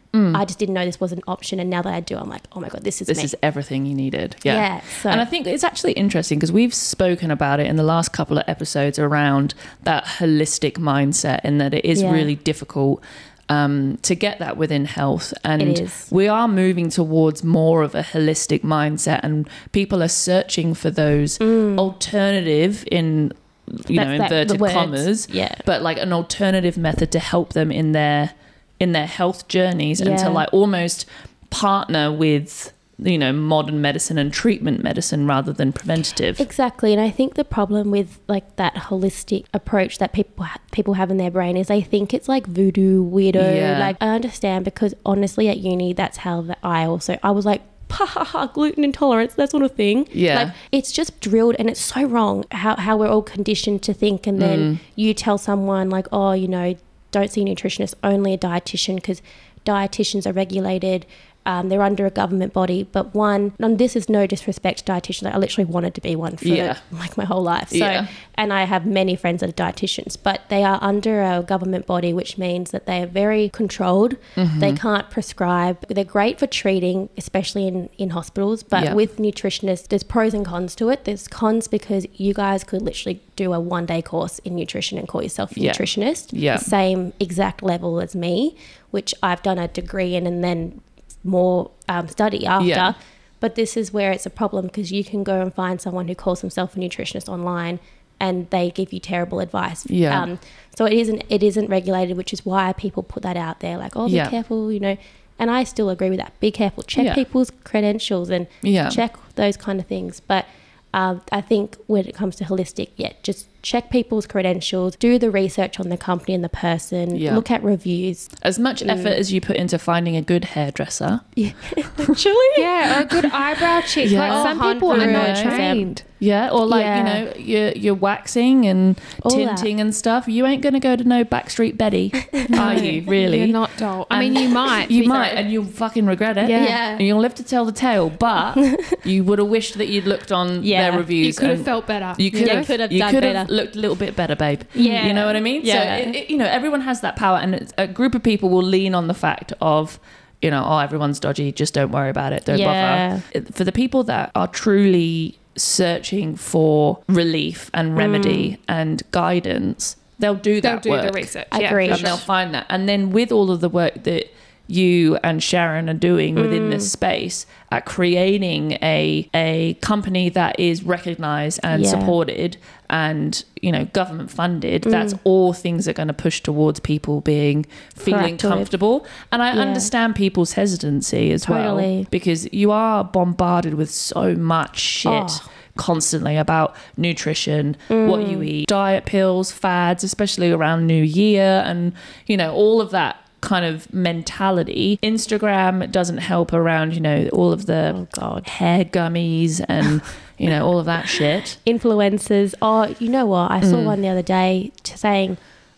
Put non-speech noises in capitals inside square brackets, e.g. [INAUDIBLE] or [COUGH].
I just didn't know this was an option and now that I do I'm like oh my god this is Mm. this me is everything you needed. Yeah. Yeah, so- And I think it's actually interesting because we've spoken about it in the last couple of episodes around that holistic mindset and that it is Yeah. really difficult um, to get that within health. And is. we are moving towards more of a holistic mindset and people are searching for those alternative in Mm. you Mm. That's know that- the inverted words. commas Yeah. but like an alternative method to help them in their in their health journeys and to Yeah. like almost partner with you know modern medicine and treatment medicine rather than preventative Exactly, and I think the problem with like that holistic approach that people ha- people have in their brain is they think it's like voodoo weirdo. Yeah. Like I understand because honestly, at uni, that's how that I also I was like. [LAUGHS] Ha ha ha! Gluten intolerance, that sort of thing. Yeah. like it's just drilled, and it's so wrong how how we're all conditioned to think. And Mm. then you tell someone like, oh, you know, don't see a nutritionist, only a dietitian, because dietitians are regulated. Um, they're under a government body, but one, and this is no disrespect to dietitians. Like, I literally wanted to be one for Yeah. like my whole life. So, Yeah. and I have many friends that are dietitians, but they are under a government body, which means that they are very controlled. They Mm-hmm. can't prescribe. They're great for treating, especially in, in hospitals, but Yeah. with nutritionists, there's pros and cons to it. There's cons because you guys could literally do a one day course in nutrition and call yourself a Yeah. nutritionist, Yeah. the same exact level as me, which I've done a degree in and then more um, study after. Yeah. But this is where it's a problem because you can go and find someone who calls himself a nutritionist online, and they give you terrible advice. Um, Yeah. so it isn't it isn't regulated, which is why people put that out there, like, oh, be Yeah. careful, you know. And I still agree with that. Be careful. Check Yeah. people's credentials and Yeah. check those kind of things. But um, I think when it comes to holistic, yeah, just check people's credentials, do the research on the company and the person, Yeah. look at reviews. as much effort Mm. as you put into finding a good hairdresser Actually, yeah, or a good eyebrow check. Yeah. Like Oh, some people are not 100%. trained. yeah or like Yeah. you know your your waxing and All that. tinting and stuff you ain't gonna go to no backstreet [LAUGHS] betty are you really You're not dull. I mean, And- you might. You be might, though. and you'll fucking regret it. Yeah. Yeah. And you'll live to tell the tale, [LAUGHS] but you would have wished that you'd looked on Yeah. their You reviews. You could have and- felt better. You could Yeah, have, could have you done could have better. looked a little bit better, babe. Yeah. You know what I mean? Yeah. So, it, it- you know, everyone has that power, and it's, a group of people will lean on the fact of, you know, oh, everyone's dodgy, just don't worry about it, don't Yeah. bother. For the people that are truly searching for relief and remedy and guidance, they'll do They'll that do work the research. Agree. Yeah, and for they'll sure. find that. And then with all of the work that you and Sharon are doing within Mm. this space at creating a a company that is recognized and Yeah. Mm. supported and you know government funded that's all things that are going to push towards people being feeling Proactive. comfortable and I Yeah. understand people's hesitancy as well Totally. because you are bombarded with so much shit Oh. constantly about nutrition, what Mm. you eat, diet pills, fads, especially around New Year, and you know, all of that kind of mentality. Instagram doesn't help around, you know, all of the Oh, God. hair gummies and you know, all of [LAUGHS] that shit. influencers. Oh, you know what? I saw one the other day t- saying,